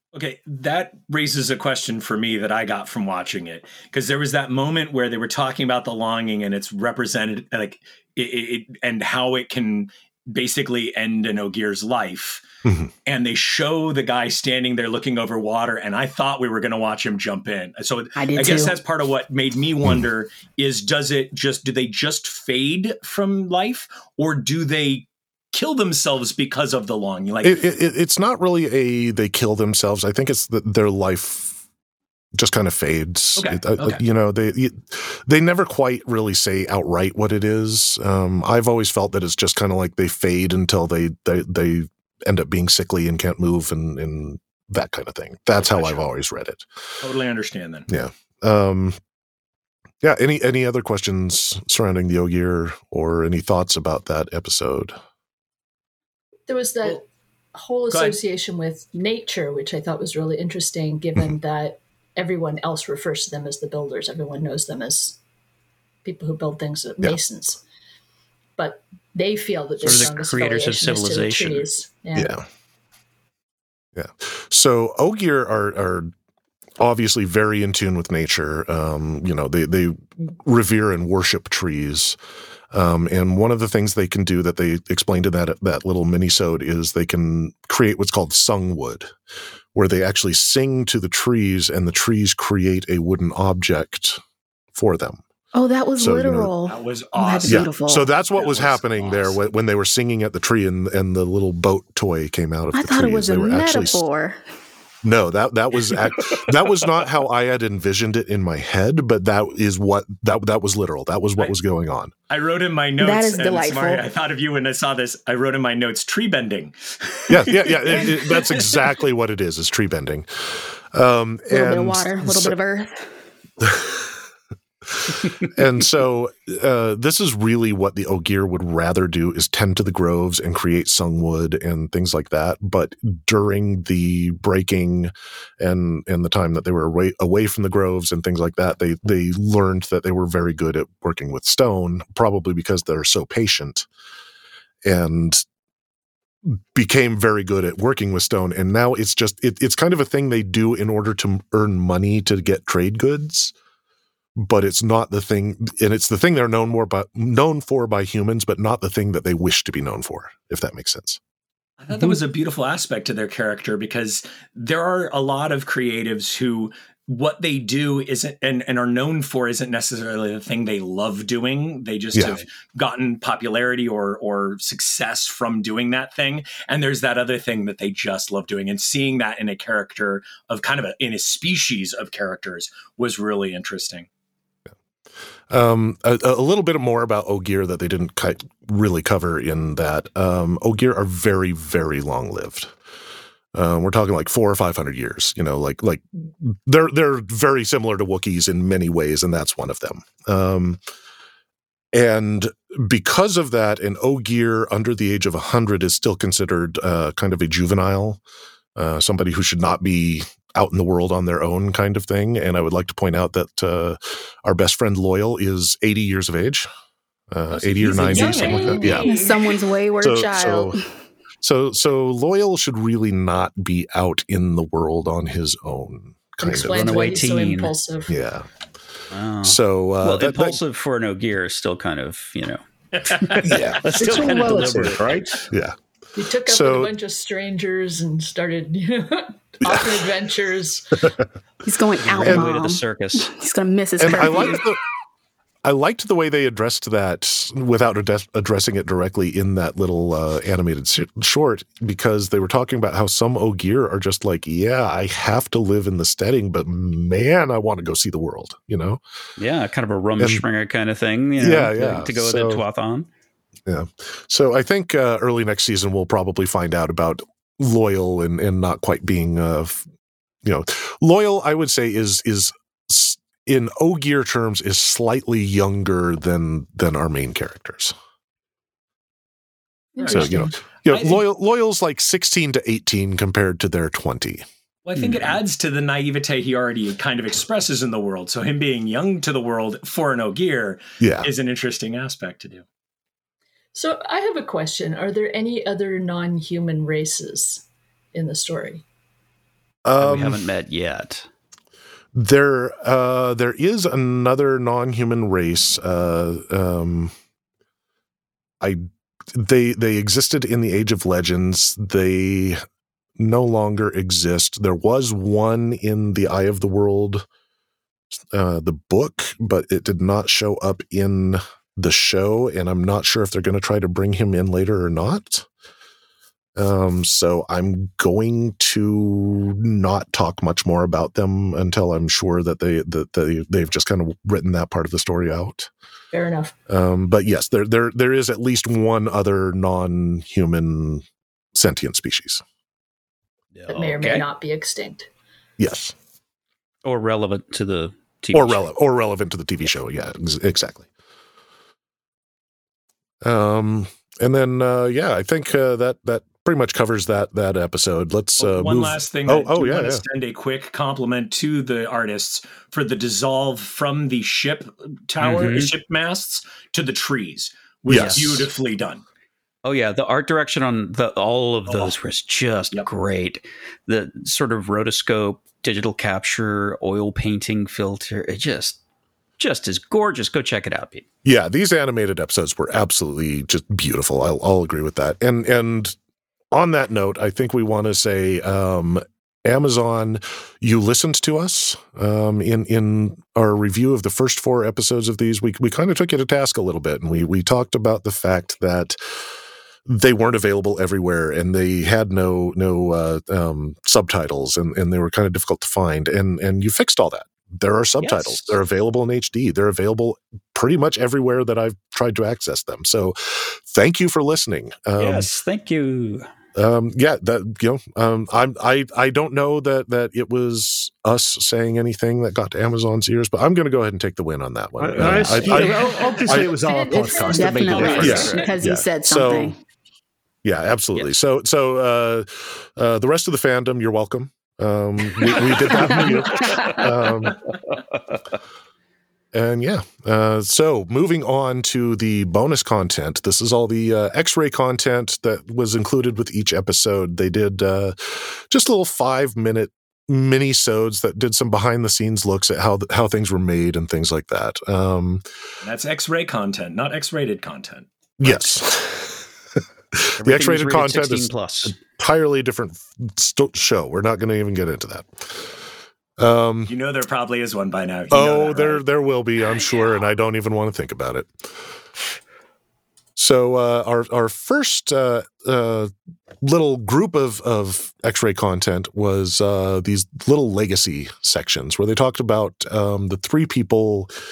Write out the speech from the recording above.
Okay, that raises a question for me that I got from watching it because there was that moment where they were talking about the longing and it's represented like it, it and how it can basically end an Ogier's life. Mhm. And they show the guy standing there looking over water, and I thought we were going to watch him jump in. So I I guess too. that's part of what made me wonder: is does it just do they just fade from life, or do they kill themselves because of the long? Like It, it, it- it's not really a they kill themselves. I think it's that their life just kind of fades. Okay, It- uh, okay. You know, they they never quite really say outright what it is. Um, I've always felt that it's just kind of like they fade until they they they end up being sickly and can't move and and that kind of thing. That's how I've always read it. totally understand then. Yeah. Um, yeah. Any any other questions surrounding the Ogier or any thoughts about that episode? There was that Well, whole association with nature, which I thought was really interesting, given that everyone else refers to them as the builders. Everyone knows them as people who build things, Yeah. masons. But they feel that Sort of the creators of affiliation is to the civilization. Yeah. Yeah. Yeah. So Ogier are are obviously very in tune with nature. Um, you know, they they revere and worship trees. Um, and one of the things they can do that they explained in that that little minisode is they can create what's called sung wood, where they actually sing to the trees and the trees create a wooden object for them. Oh, that was So, you know, literal. That was Oh, that's awesome. beautiful. So that's what That was was happening there awesome. when, when they were singing at the tree and and the little boat toy came out of I the thought trees. it was they a were actually metaphor. No, that that was ac- that was not how I had envisioned it in my head, but that is what that that was literal. That was what I- was going on. I wrote in my notes. That is and delightful. Samari, I thought of you when I saw this. I wrote in my notes tree bending. Yeah, yeah, yeah. it- it- that's exactly what it is. Is tree bending. Um, A little bit of water, a little so- bit of earth. and so uh, this is really what the Ogier would rather do is tend to the groves and create sungwood and things like that. But during the breaking and and the time that they were away, away from the groves and things like that, they they learned that they were very good at working with stone, probably because they're so patient and became very good at working with stone and now it's just it, it's kind of a thing they do in order to earn money to get trade goods but it's not the thing and it's the thing they're known more by known for by humans but not the thing that they wish to be known for if that makes sense I thought that was a beautiful aspect to their character because there are a lot of creatives who what they do isn't and, and are known for isn't necessarily the thing they love doing. They just Yeah. have gotten popularity or or success from doing that thing. And there's that other thing that they just love doing. And seeing that in a character of kind of a in a species of characters was really interesting. Um, a, a little bit more about ogier that they didn't really cover in that. Um, ogier are very very long lived uh, we're talking like four or five hundred years you know like like they're they're very similar to wookiees in many ways and that's one of them. Um, and because of that an ogier under the age of 100 is still considered uh, kind of a juvenile uh, somebody who should not be out in the world on their own kind of thing and i would like to point out that uh, our best friend Loial is 80 years of age uh, Oh, so 80 or 90 something like that yeah. Someone's wayward so, child. so so so Loial should really not be out in the world on his own That kind of explains why Runaway he's so teen. impulsive. yeah Oh. so uh, well, that- that- impulsive for an Ogier is still kind of, you know, yeah that's It's still all kind of relative, deliberate. right? yeah He took up So- with a bunch of strangers and started, you know, off adventures. He's going out, Ran away to the circus. He's gonna miss his and I liked the I liked the way they addressed that without ad- addressing it directly in that little uh, animated sh- short because they were talking about how some Ogier are just like, yeah, I have to live in the stedding, but man, I want to go see the world, you know? Yeah, kind of a Rumspringa kind of thing. You know, Yeah, to- yeah. To, go So- with the Tuatha'an. So I think uh, early next season we'll probably find out about Loial and and not quite being uh f- you know Loial I would say is is s- in Ogier terms is slightly younger than than our main characters. So you know, you know I think- Loial Loial's like 16 to 18 compared to their 20. Well, I think it Mhm. adds to the naivete he already kind of expresses in the world. So him being young to the world for an Ogier Yeah. is an interesting aspect to do. So I have a question. Are there any other non human races in the story? that Um, we haven't met yet. There, uh, there is another non-human race. Uh, um, I they they existed in the Age of Legends. They no longer exist. There was one in the Eye of the World, uh, the book, but it did not show up in the show, and I'm not sure if they're going to try to bring him in later or not. Um, so I'm going to not talk much more about them until I'm sure that they that they they've just kind of written that part of the story out. Fair enough. Um, but yes, there there there is at least one other non-human sentient species. That may or may not be extinct. Yes, or relevant to the TV or show. relevant or relevant to the TV show. Yeah, ex- exactly. Um, and then uh, yeah, I think uh, that that pretty much covers that that episode. Let's uh, one move. last thing. Oh, I oh yeah, want yeah. send a quick compliment to the artists for the dissolve from the ship tower, Mhm. ship masts to the trees. Was Yes. beautifully done. Oh yeah, the art direction on the all of Oh. those was just Yep. great. The sort of rotoscope, digital capture, oil painting filter, it just just is gorgeous. Go check it out, Pete. Yeah, these animated episodes were absolutely just beautiful. I'll, I'll agree with that. And and on that note, I think we want to say, um, Amazon, you listened to us um, in in our review of the first four episodes of these. We we kind of took you to task a little bit, and we we talked about the fact that they weren't available everywhere and they had no no uh, um, subtitles and, and they were kind of difficult to find and and you fixed all that there are subtitles Yes. they're available in hd they're available pretty much everywhere that i've tried to access them so thank you for listening um, yes, thank you. um, yeah, that you know, um, I'm I I don't know that that it was us saying anything that got to Amazon's ears, but I'm going to go ahead and take the win on that one. I, Uh, I, I- I- obviously, it was our It's podcast that made the definitely difference. Yeah. because Yeah. you said So- something. yeah, absolutely. So so uh, uh, the rest of the fandom, you're welcome. Um, we, we did that for you. Um, and yeah, uh, so moving on to the bonus content. This is all the uh, X-ray content that was included with each episode. They did uh, just little five-minute mini-sodes that did some behind-the-scenes looks at how how things were made and things like that. Um, that's X-ray content, not X-rated content. yes. The X-rated content is plus. entirely different st- show. We're not going to even get into that. Um, You know there probably is one by now. You know oh, that, there right? there will be, I'm sure, and I don't even want to think about it. So uh, our our first uh, uh, little group of of X-ray content was uh, these little legacy sections where they talked about um, the three people